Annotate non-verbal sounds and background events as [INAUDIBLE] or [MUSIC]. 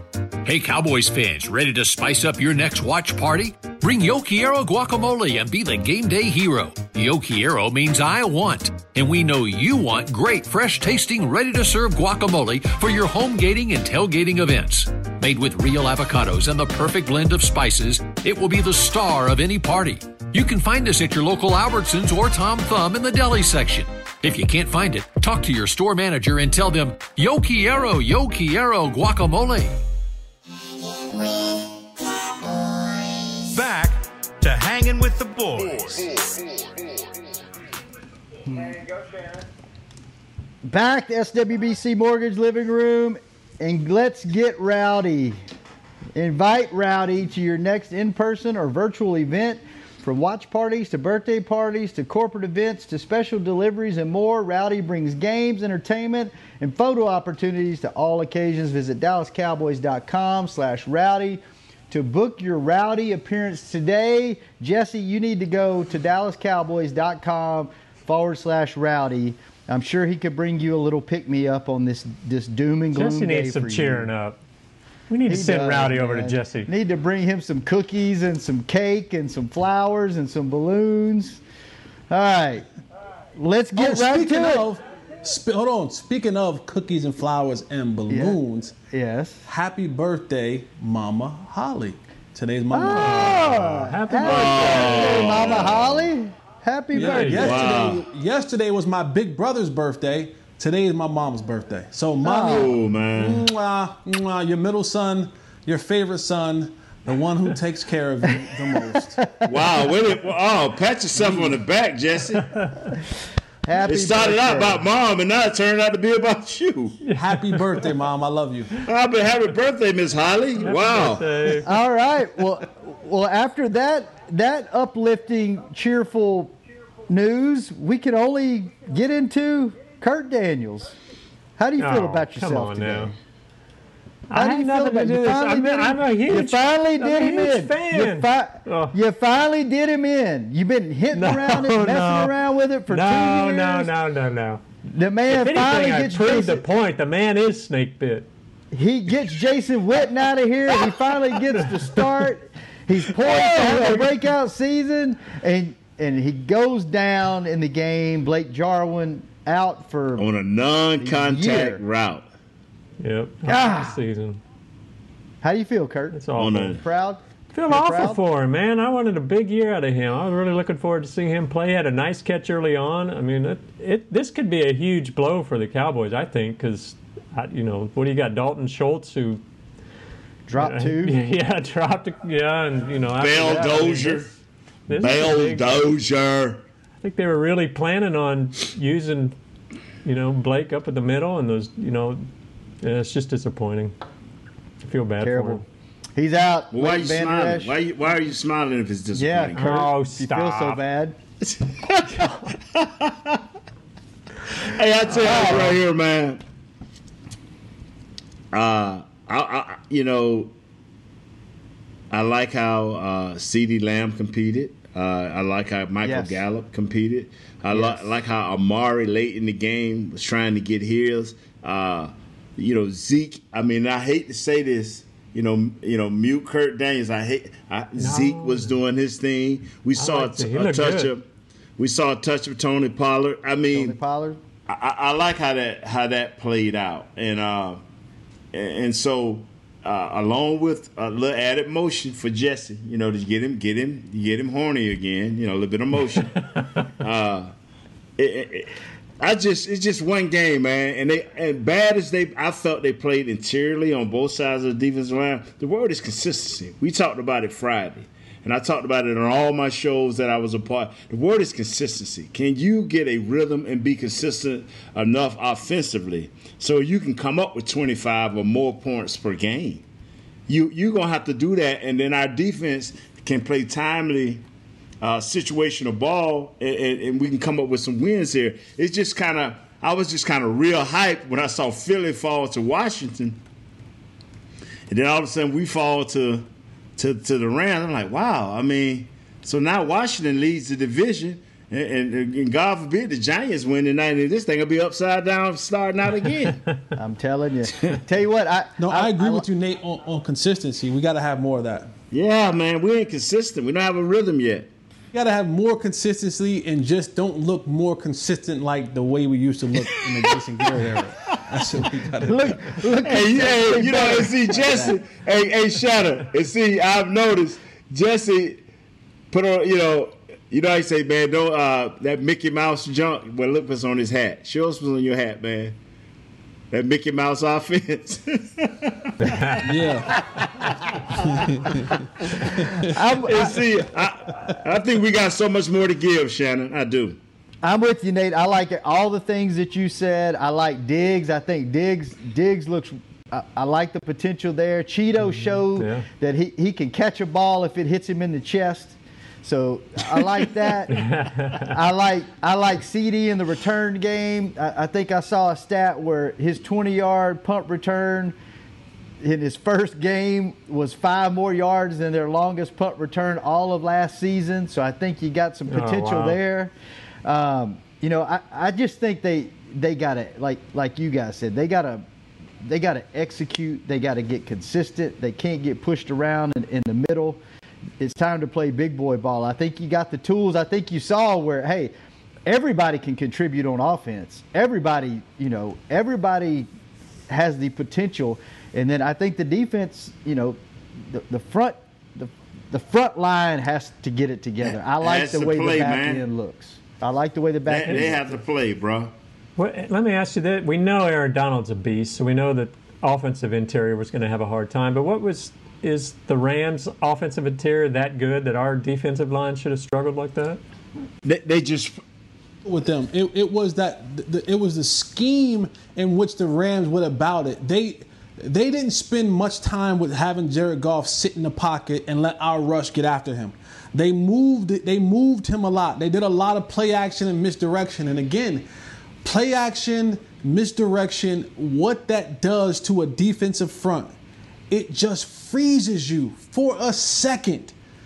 Hey, Cowboys fans, ready to spice up your next watch party? Bring Yo guacamole and be the game day hero. Yo means I want, and we know you want great, fresh tasting, ready to serve guacamole for your home gating and tailgating events. Made with real avocados and the perfect blend of spices, it will be the star of any party. You can find us at your local Albertsons or Tom Thumb in the deli section. If you can't find it, talk to your store manager and tell them, Yo Quiero, Yo Quiero guacamole. Back to hanging with the boys. Back to SWBC Mortgage Living Room, and let's get rowdy. Invite Rowdy to your next in person or virtual event. From watch parties to birthday parties to corporate events to special deliveries and more, Rowdy brings games, entertainment, and photo opportunities to all occasions. Visit DallasCowboys.com slash rowdy to book your rowdy appearance today. Jesse, you need to go to DallasCowboys.com forward slash rowdy. I'm sure he could bring you a little pick me up on this this doom and gloom Jesse day needs some for you. cheering up. We need He to send does, Rowdy over to. Jesse. Need to bring him some cookies and some cake and some flowers and some balloons. All right, let's get oh, right speaking to it. of, sp- hold on. Speaking of cookies and flowers and balloons, yes. Happy birthday, Mama Holley. Today's Mama. Oh, happy birthday, Mama Holley. Happy Yeah, birthday. yesterday, yesterday was my big brother's birthday. Today is my mom's birthday. So, mommy, Oh, man. mwah, mwah, your middle son, your favorite son, the one who takes care of you the most. [LAUGHS] Wow, wait. Oh, pat yourself on the back, Jesse. [LAUGHS] Happy it started out birthday. about mom, and now it turned out to be about [LAUGHS] you. Happy birthday, mom. I love you. Oh, but happy birthday, Miss Holley. wow. All right. Well, well, after that that uplifting, cheerful news, we can only get into Kurt Daniels. How do you feel Oh, about come yourself on today? now. How I do you feel about do you? with this. Finally I'm, did I'm him- a huge, You finally did a him huge in. fan. You, fi- Oh. you finally did him in. You've been hitting No, around it, messing no. around with it for no, two years. no, no, no, no. No. The man if finally anything, I gets proved the point. The man is snake bit. he gets Jason Witten out of here. He finally gets to start. He's poised to have a breakout season, and and he goes down in the game. Blake Jarwin out for On a non-contact year. route. Yep. Ah. Season. How do you feel, Kurt? It's On awful. a Proud? Feel You're awful proud? for him, man. I wanted a big year out of him. I was really looking forward to seeing him play. He had a nice catch early on. I mean, it, it this could be a huge blow for the Cowboys, I think, because you know what do you got? Dalton Schultz who Drop two. [LAUGHS] yeah, dropped. Yeah, and you know after Bell that, I mean, Dozier. this- this Bell big- Dozier. I think they were really planning on using you know, Blake up at the middle, and those, you know, yeah, it's just disappointing. I feel bad Terrible. for him. He's out. Well, why are you Van smiling? Esch. Why, you, why are you smiling if it's disappointing? Yeah, Kurt. Oh, You feel so bad. [LAUGHS] Hey, I tell you this right here, man. Uh, I, I, you know, I like how uh, CeeDee Lamb competed. Uh, I like how Michael Yes. Gallup competed. I li- like how Amari late in the game was trying to get his. Uh, you know, Zeke. I mean, I hate to say this. You know, you know, mute Kurt Daniels. I hate I, Zeke was doing his thing. We saw a, liked it. t- He a touch good. of. We saw a touch of Tony Pollard. I mean, Tony Pollard. I, I I like how that how that played out, and uh, and, and so uh, along with a little added motion for Jesse, you know, to get him get him get him horny again, you know, a little bit of motion. [LAUGHS] uh, it, it, I just it's just one game, man, and they and bad as they I felt they played interiorly on both sides of the defensive line. The word is consistency. We talked about it Friday. And I talked about it on all my shows that I was a part. The word is consistency. Can you get a rhythm and be consistent enough offensively so you can come up with 25 or more points per game? You you're gonna have to do that, and then our defense can play timely uh, situational ball, and, and, and we can come up with some wins here. It's just kind of I was just kind of real hyped when I saw Philly fall to Washington, and then all of a sudden we fall to to to the Rams. I'm like, wow. I mean, so now Washington leads the division. And, and, and God forbid the Giants win tonight, and this thing will be upside down starting out again. [LAUGHS] I'm telling you. [LAUGHS] Tell you what, I No, I, agree with you, Nate, on, on consistency. We got to have more of that. yeah, man, we ain't consistent. We don't have a rhythm yet. We got to have more consistency and just don't look more consistent like the way we used to look in the Jason Garrett era. [LAUGHS] That's what we got to look, look. hey, hey, you know, and see Jesse, hey, hey, Shatter, and see, I've noticed Jesse put on, you know, you know, I say, man, don't uh, that Mickey Mouse junk. Well, look what's on his hat. Show us what's on your hat, man. That Mickey Mouse offense. [LAUGHS] Yeah. [LAUGHS] I'm, see, I, I think we got so much more to give, Shannon. I do. I'm with you, Nate. I like it. all the things that you said. I like Diggs. I think Diggs Diggs looks. I, I like the potential there. Cheeto mm-hmm. showed yeah. that he, he can catch a ball if it hits him in the chest. So I like that. [LAUGHS] I like I like CeeDee in the return game. I, I think I saw a stat where his 20 yard punt return in his first game was five more yards than their longest punt return all of last season. So I think you got some Oh, potential wow. there. Um, you know, I, I just think they they gotta like like you guys said they gotta they gotta execute. They gotta get consistent. They can't get pushed around in, in the middle. It's time to play big boy ball. I think you got the tools. I think you saw where hey, everybody can contribute on offense. Everybody, you know, everybody has the potential. And then I think the defense, you know, the, the front the, the front line has to get it together. I like Has the to way play, the back man. end looks. I like the way the back They, end they looks. have to play, bro. Well, eh, let me ask you that. We know Aaron Donald's a beast, so we know that offensive interior was going to have a hard time. But what was is the Rams' offensive interior that good that our defensive line should have struggled like that? They, they just with them. It, it was that the, it was the scheme in which the Rams went about it. They they didn't spend much time with having Jared Goff sit in the pocket and let our rush get after him. They moved they moved him a lot. They did a lot of play action and misdirection. And again, play action, misdirection, what that does to a defensive front, it just freezes you for a second.